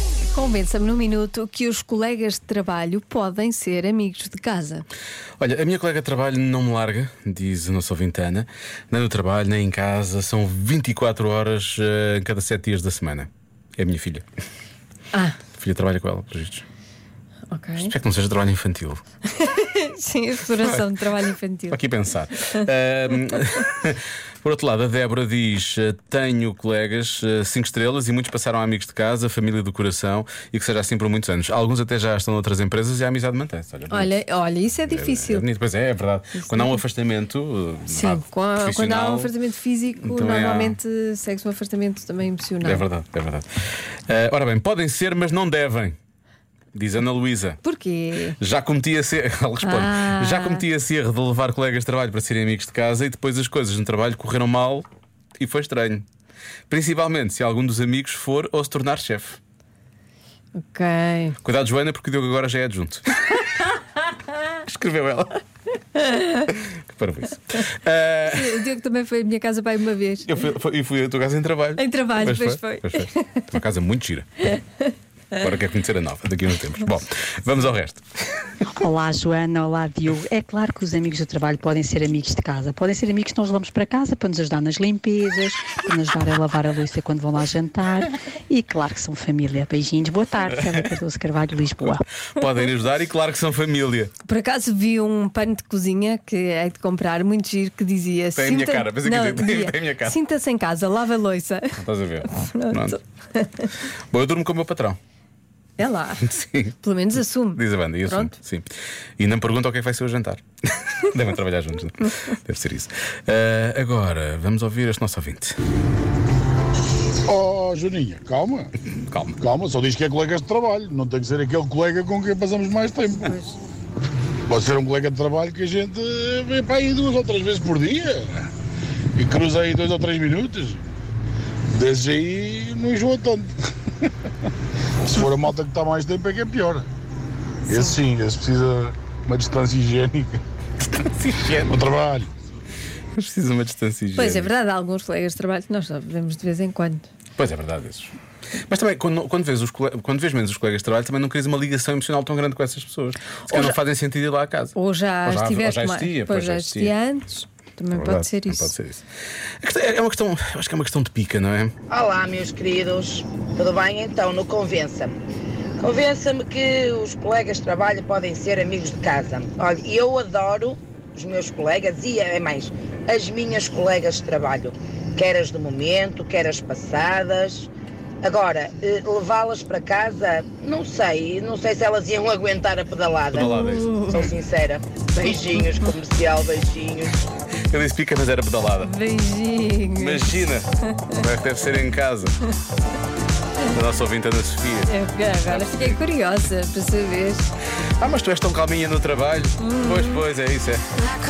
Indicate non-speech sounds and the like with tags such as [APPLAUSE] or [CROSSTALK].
Convença-me num minuto que os colegas de trabalho podem ser amigos de casa. Olha, a minha colega de trabalho não me larga, diz a nossa ouvinte Ana, nem no trabalho, nem em casa, são 24 horas eh, em cada 7 dias da semana. É a minha filha. Ah, A filha trabalha com ela, por isto. ok. Espero é que não seja trabalho infantil. Sim, exploração de trabalho infantil. Estou aqui a pensar. Ahm, [LAUGHS] por outro lado, a Débora diz: eh, Tenho colegas, eh, cinco estrelas, e muitos passaram a amigos de casa, família do coração, e que seja assim por muitos anos. Alguns até já estão noutras empresas e a amizade mantém-se. Olha, bonito. Olha, olha, isso é É difícil. bonito, pois é, é verdade. Quando há um afastamento, eh, vá, Sim, com a- quando há profissional, um afastamento físico, também há- normalmente segue-se um afastamento também emocional. É verdade, é verdade. Eh, ora bem, podem ser, mas não devem, diz Ana Luísa. Porquê? Já cometi a ser. [LAUGHS] Ela responde. Ah. Já cometi esse erro de levar colegas de trabalho para serem amigos de casa e depois as coisas no trabalho correram mal e foi estranho. Principalmente se algum dos amigos for ou se tornar chefe. Ok. Cuidado, Joana, porque o Diogo agora já é [LAUGHS] adjunto. Escreveu ela. [LAUGHS] Que parabéns. Ah, O Diogo também foi à minha casa para aí uma vez. eu fui, fui, eu fui a tua casa em trabalho. Em trabalho, pois foi. Uma casa é muito gira. Agora quer conhecer a nova, daqui a uns tempos. Bom, vamos ao resto. Olá, Joana. Olá, Diogo. É claro que os amigos do trabalho podem ser amigos de casa. Podem ser amigos que nós levamos para casa para nos ajudar nas limpezas, para nos ajudar a lavar a louça quando vão lá jantar. E claro que são família. Beijinhos. Boa tarde. Sérgio Cardoso Carvalho, Lisboa. Podem ajudar e claro que são família. Por acaso vi um pano de cozinha que hei de comprar, muito giro, que dizia. Tem a minha cara, pensei que Não, dizia, [LAUGHS] tem- dizia, tem a minha cara. Sinta-se em casa, lava a louça. Estás a ver? Pronto. Bom, eu durmo com o meu patrão. É lá. [LAUGHS] Sim. Pelo menos assume. Diz a banda, e assume. Pronto. Sim. E não me pergunta o que é que vai ser o jantar. [LAUGHS] Devem trabalhar juntos, não é? deve ser isso. Ah, agora, vamos ouvir este nosso ouvinte. Oh, Juninha, calma. Calma. [LAUGHS] Calma, só diz que é colegas de trabalho. Não tem que ser aquele colega com quem passamos mais tempo. Pode ser um colega de trabalho que a gente eh, vê para aí duas ou três vezes por dia. E cruza aí dois ou três minutos. Desde aí não enjoa tanto. [LAUGHS] Se for a malta que está mais tempo é que é pior. Esse sim, esse precisa de uma distância higiênica. O trabalho. Precisa é de uma distância higiênica. Pois é verdade, há alguns colegas de trabalho que nós só vemos de vez em quando. Pois é verdade, esses. Mas também, quando, quando, vês os, cole- quando vês menos os colegas de trabalho, também não crias uma ligação emocional tão grande com essas pessoas. Se calhar não fazem sentido ir lá à casa. Ou já Ou já- estiveste ou já existia, mais. pois Pois já já existia existia. antes. Também É pode verdade, ser não isso. Pode ser isso. A questão- É uma questão, eu acho que é uma questão de pica, não é? Olá, meus queridos. Tudo bem? Então, no Convença-me. Convença-me que os colegas de trabalho podem ser amigos de casa. Olha, eu adoro os meus colegas e, é mais, as minhas colegas de trabalho. Quer as do momento, quer as passadas. Agora, eh, levá-las para casa, não sei. Não sei se elas iam aguentar a pedalada. Pedalada, é isso. Sou sincera. Beijinhos, comercial, beijinhos. Eu disse pica, mas era pedalada. Beijinhos. Imagina como é que deve ser em casa. A nossa ouvinte Ana Sofia. É, porque Agora fiquei curiosa para saber. Ah, mas tu és tão calminha no Hum. trabalho. Pois, pois, é isso, é.